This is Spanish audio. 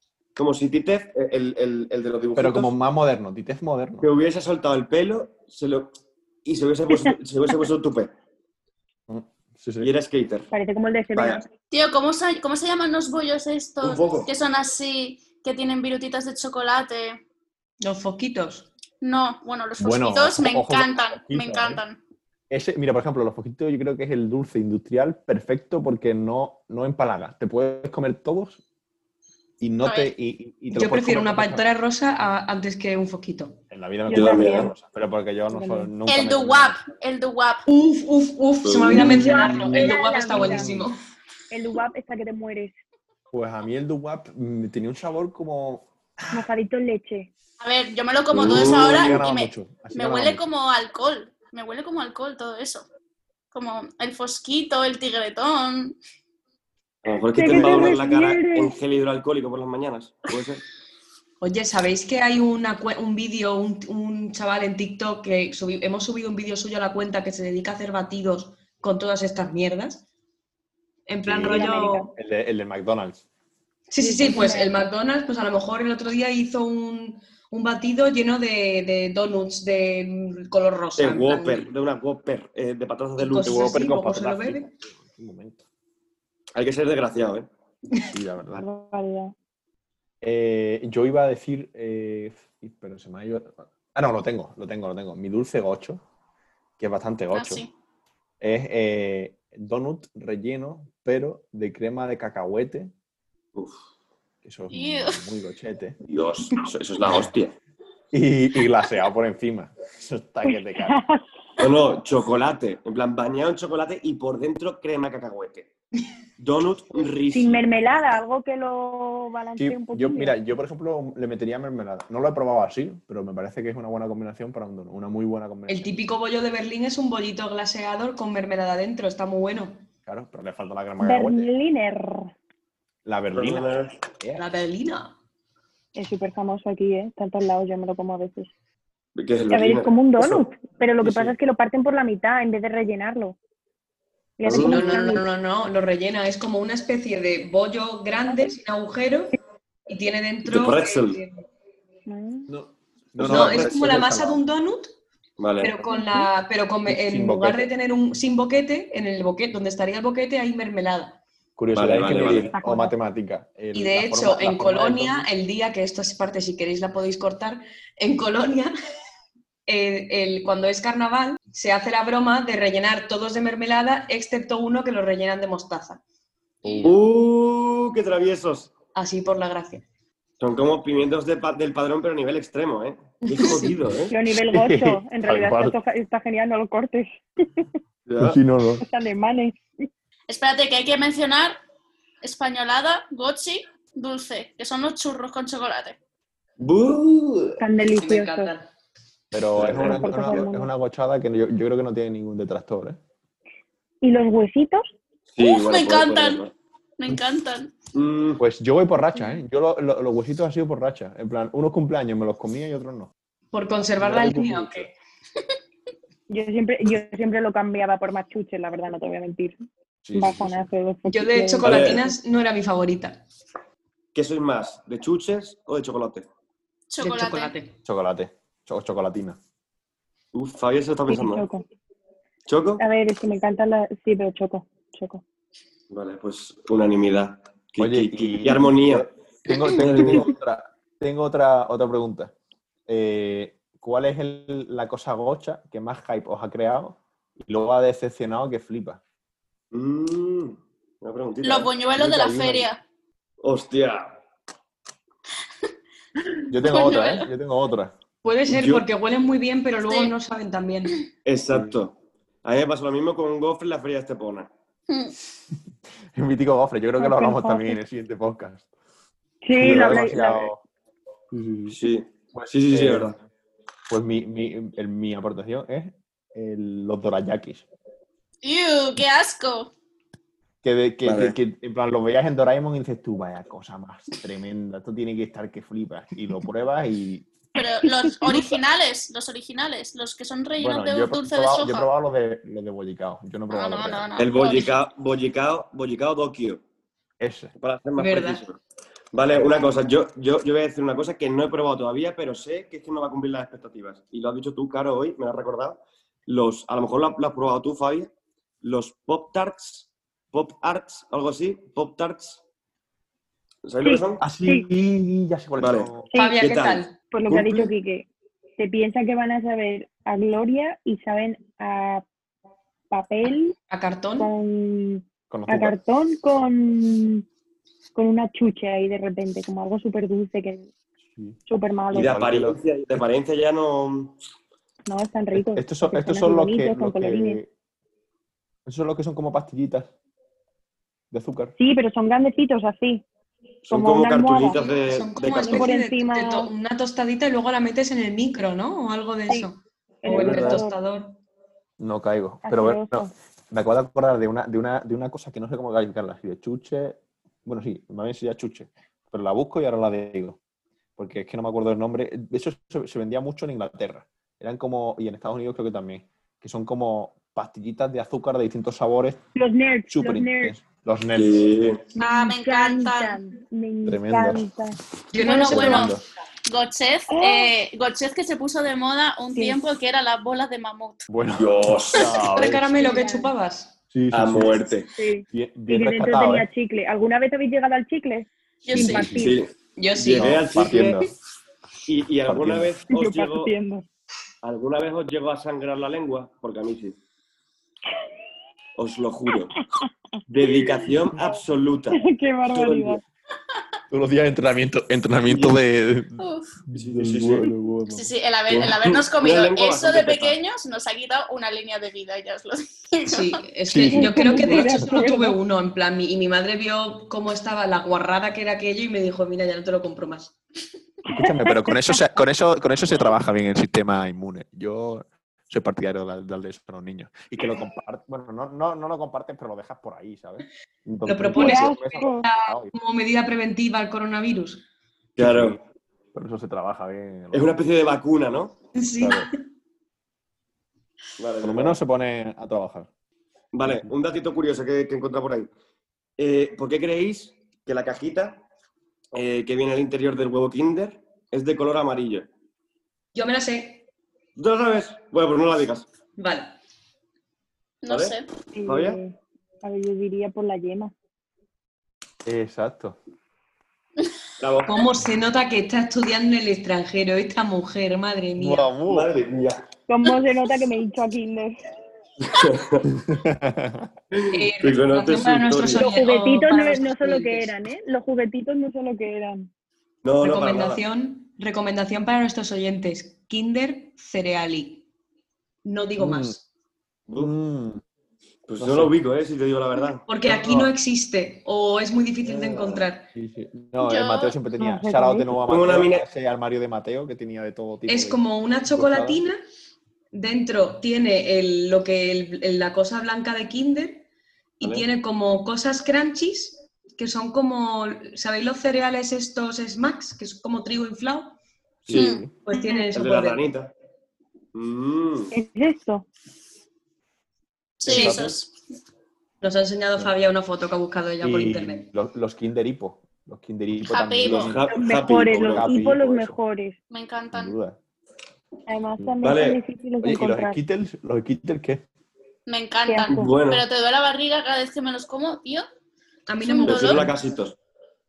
como si Titef, eh, el, el- el de los dibujitos, Pero como más moderno, Titez moderno. que hubiese soltado el pelo se lo, y se hubiese puesto, se hubiese puesto tupé. Sí, sí. Y era skater. Parece como el de Severo. Vaya. Tío, ¿cómo se, ¿cómo se llaman los bollos estos? Un poco. Que son así, que tienen virutitas de chocolate. Los fosquitos. No, bueno, los Bueno, fosquitos me ojo- ojo con los encantan, me fosquitos, ¿eh? encantan. Ese, mira, por ejemplo, los foquitos yo creo que es el dulce industrial perfecto porque no, no empalaga. Te puedes comer todos y no A te. ver. Y, y- y te los Yo puedes prefiero comer una pantera rosa a- antes que un fosquito. En la vida me Yo como también. pantera rosa, pero porque yo no Yo soy también. nunca. El me he comido. duwap, el duwap. Uf, uf, uf, se me olvidó mencionarlo. El de guapo está Mm. buenísimo. El guap está que te mueres. Pues a mí el duwap mm, tenía un sabor como. Ah. Mojadito en leche. A ver, yo me lo como Uh, todo Así eso ahora ganaba y me, mucho, así me ganaba huele mucho. como alcohol. Me huele como alcohol todo eso. Como el fosquito, el tigretón. A lo mejor es que te ¿De qué te embadurnan la cara refieres? en gel hidroalcohólico por las mañanas. Puede ser. Oye, ¿sabéis que hay una cue- un vídeo, un, un chaval en TikTok que subi- hemos subido un vídeo suyo a la cuenta que se dedica a hacer batidos con todas estas mierdas? En plan Sí. rollo... América. El de, el de McDonald's. Sí, sí, sí, pues el McDonald's, pues a lo mejor el otro día hizo un, un batido lleno de, de donuts de mm, color rosa. De en plan- Whopper, de una Whopper, eh, de patatas de Y luz. cosas Whopper así, con luego se lo patatas bebe. fritas. Un momento. Hay que ser desgraciado, ¿eh? Sí, la verdad. Barbaridad. Eh, yo iba a decir, eh, pero se me ha ido. Ah, no, lo tengo, lo tengo, lo tengo. Mi dulce gocho, que es bastante Ah, gocho, sí. es eh, donut relleno, pero de crema de cacahuete. Uf. que Eso es Ew. muy gochete. Dios, eso, eso es la hostia. Y, y glaseado por encima. Eso está que te cagas. No, no, chocolate. En plan, bañado en chocolate y por dentro crema cacahuete. Donut Sin riso. mermelada, algo que lo balancee Sí, un poquito. yo, mira, yo por ejemplo le metería mermelada. No lo he probado así, pero me parece que es una buena combinación para un donut. Una muy buena combinación. El típico bollo de Berlín es un bollito glaseado con mermelada dentro, está muy bueno. Claro, pero le falta la crema de cacahuete. Berliner. La berlina. La berlina. Es súper famoso aquí, ¿eh? Está en todos lados, yo me lo como a veces. ¿Qué es el A ver, es original? como un Eso. donut, pero lo que Sí, pasa sí. es que lo parten por la mitad en vez de rellenarlo. Y Sí, hacen No, no, como un no, no, sándwich. no, no, lo rellena. Es como una especie de bollo grande sin agujero y tiene dentro. De pretzel. eh, Mm. No, No, no, no, es como la masa de un donut, Vale. pero con la, pero con Sin en boquete. lugar de tener un sin boquete, en el boquete, donde estaría el boquete hay mermelada. Curiosidad Vale, de vale, ingeniería vale. o matemática. El- Y la de hecho, forma- la en forma del Colonia, donut. el día que esta parte, si queréis, la podéis cortar, en Colonia, el- el- cuando es carnaval, se hace la broma de rellenar todos de mermelada, excepto uno que lo rellenan de mostaza. ¡Uh! ¡Qué traviesos! Así por la gracia. Son como pimientos de pa- del padrón, pero a nivel extremo, ¿eh? Qué jodido, ¿eh? Yo a nivel gocho, Tal en realidad cual. esto está, está genial, no lo cortes. Ya. Sí, no, no. Los alemanes. Espérate, que hay que mencionar españolada, gochi, dulce, que son los churros con chocolate. ¡Bú! Tan Me deliciosos. encantan. Pero es Pero una, es porque una- todo el mundo- es una gochada que yo, yo creo que no tiene ningún detractor. ¿eh? ¿Y los huesitos? Sí, Uf, me puede- encantan. puede- Me encantan. Mm, Pues yo voy por racha, ¿eh? Yo lo- lo- los huesitos han sido por racha. En plan, unos cumpleaños me los comía y otros no. Por conservar la Algo línea, mucho. aunque. Yo siempre, yo siempre lo cambiaba por machuches, la verdad, no te voy a mentir. Sí, sí, sí, sí. Bajonazo. los Yo de poquitos. chocolatinas no era mi favorita. ¿Qué sois más? ¿De chuches o de chocolate? de Chocolate. chocolate. Chocolate. Cho- chocolatina. Uf, Fabián se lo está Sí, sí, pensando. ¿eh? choco. ¿Choco? A ver, es que me encanta la... Sí, pero choco, choco. Vale, pues unanimidad. Qué, Oye, qué- qué- y- qué armonía. Tengo, tengo- tengo otra, tengo otra, otra pregunta. Eh, ¿Cuál es el- la cosa gocha que más hype os ha creado y luego ha decepcionado que flipa? Mm, una preguntita. Los ¿eh? buñuelos de Nunca la vi una- feria. Hostia. Yo tengo Coño, otra, ¿eh? vela. Yo tengo otra. Puede ser Yo- porque huelen muy bien, pero luego Sí. no saben tan bien. Exacto. A mí me pasó lo mismo con un gofre en la feria de Estepona. Mm. El mítico gofre, yo creo que lo hablamos Gofre. también en el siguiente podcast. Sí, lo Era habláis. lo habláis. Sí, demasiado- sí, sí, sí, Mm. Eh, es verdad. Pues mi, mi, el- mi aportación es el- los dorayakis. ¡Ew! ¡Qué asco! Que, de- que, Vale. que- que, en plan, los veías en Doraemon y dices tú, vaya cosa más tremenda, esto tiene que estar que flipas. Y lo pruebas y. Pero los originales, los originales, los que son rellenos Bueno, de yo he, dulce de probado, soja. Ah, yo he probado los de, los de bollicao. Yo no he probado no, los no, de no, no. El Los bollicao, bollicao, bollicao Dokio. Ese. Para ser más Verdad. preciso. Vale, una cosa, yo, yo, yo voy a decir una cosa que no he probado todavía, pero sé que es que no va a cumplir las expectativas. Y lo has dicho tú, Caro, hoy, me lo has recordado. Los, a lo mejor lo, has- lo has probado tú, Fabi. Los Pop Tarts, Pop Arts, algo así, Pop Tarts. ¿Sabéis lo que Sí. son? Así, Ah, ya sé cuáles Vale. son. Sí, Fabia, ¿qué ¿qué, tal? tal? por lo que ha ¿Cumple? dicho Quique. Se piensa que van a saber a Gloria y saben a papel ¿A cartón? con Con a azúcar. cartón con con una chucha ahí de repente, como algo súper dulce que Sí. súper malo. Y de apariencia, de apariencia ya no. No, están ricos. Estos son, porque estos así son los que, bonitos, con los que- colorines. Estos son los que son como pastillitas de azúcar. Sí, pero son grandecitos así. Son Como como, una almohada. cartullitas de, Son de como cartón. Por especie de- encima. de to- una tostadita y luego la metes en el micro, ¿no? O algo de Sí, eso. en O el en el micro. tostador. No caigo. Pero bueno, Asqueroso. me acabo de acordar de una, de una, de una cosa que no sé cómo calificarla. Si de chuche. Bueno, sí, más bien sería chuche. Pero la busco y ahora la digo. Porque es que no me acuerdo el nombre. Eso se, se vendía mucho en Inglaterra. Eran como. Y en Estados Unidos creo que también. Que son como pastillitas de azúcar de distintos sabores. Los nerds, Súper los nerds. intensos. Los nerds. Sí. Ah, me encantan. encantan, Me Tremendos. encantan. Yo Bueno, sé bueno. cómo- Gotchez, Oh. eh, Gotchez que se puso de moda un Sí. tiempo que eran las bolas de mamut. Bueno. Dios, a ¿De ver, caramelo que Sí, chupabas? sí, sí, a sí. muerte. Sí. Bien, Y bien que dentro rescatado, tenía ¿eh? chicle. ¿Alguna vez habéis llegado al chicle? Yo Sin sí. partir. Sí. Yo sí. Llegué No, al chicle partiendo. y, y alguna Partiendo. vez Yo os llegó. partiendo. ¿Alguna vez os llegó a sangrar la lengua? Porque a mí sí. Os lo juro. Dedicación absoluta. Todo el Qué día. barbaridad. Todos los días entrenamiento, entrenamiento de. Uf. Sí, sí, sí. Sí, sí, el, haber- el Una habernos comido lengua eso de bastante pesada. pequeños nos ha quitado una línea de vida, ya os lo digo. Sí, es Sí, que sí. yo creo que de Estoy de hecho solo acuerdo. tuve uno, en plan, mi- y mi madre vio cómo estaba la guarrada que era aquello y me dijo, mira, ya no te lo compro más. Escúchame, pero con eso, se, con, eso, con eso se trabaja bien el sistema inmune. Yo soy partidario de darle eso a los niños. Y que lo compartes. Bueno, no, no, no lo compartes, pero lo dejas por ahí, ¿sabes? Entonces, propones. pues, eso- ay, Como medida preventiva al coronavirus. Claro. Por eso se trabaja bien. Es una especie de vacuna, ¿no? Sí. Claro. Por lo menos se pone a trabajar. Vale, un datito curioso que, que he encontrado por ahí. Eh, ¿Por qué creéis que la cajita eh, que viene al interior del huevo Kinder es de color amarillo? Yo me la sé. ¿Tú lo sabes? Bueno, pues no la digas. Vale. No ¿Vale? sé. Eh, ¿Fabia? a ver, yo diría por la yema. Exacto. La voz. ¿Cómo se nota que está estudiando en el extranjero esta mujer, madre mía? Oh, Madre mía. ¿Cómo se nota que me he dicho a Kinder? Eh, Sí, bueno, esto es recomendación para su nuestros historia. Los oyentes- juguetitos para no, nuestros no son lo que oyentes. eran, ¿eh? Los juguetitos no son lo que eran. No, no, para nada. Recomendación, recomendación para nuestros oyentes. Kinder Cereali. No digo Mm. más. Mm, Pues No no sé. lo ubico, eh, si te digo la verdad. Porque aquí no existe o es muy difícil Ah, de encontrar. sí, sí. No, Yo- el Mateo siempre tenía. No, fue Shout out con de nuevo a Fue una Mateo, mina- ese armario de Mateo que tenía de todo tipo. Es de- como una Pues chocolatina, dentro tiene el- lo que el- el- la cosa blanca de Kinder y Vale. tiene como cosas crunchies que son como, ¿sabéis los cereales estos smacks? Que es como trigo inflado, Sí, pues tiene eso el de por la dentro. ranita. Mm. ¿Es esto? Sí, Exacto. esos. Nos ha enseñado Fabia una foto que ha buscado ella por Y internet. Los, los Kinder Hippo. Los Kinder Hippo Happy también. Los Hippo. ha- Los happy mejores, Hippo, los ¿no? Happy tipos los Hippo, eso. mejores. Me Sin encantan. duda. Además, también Vale. son difíciles de Oye, ¿y los encontrar. Skittles? ¿Los Skittles qué? Me Qué encantan. asco. Bueno, Pero te duele la barriga cada vez que me los como, tío. A mí no me prefiero Pero dolor. gustan. la casitos.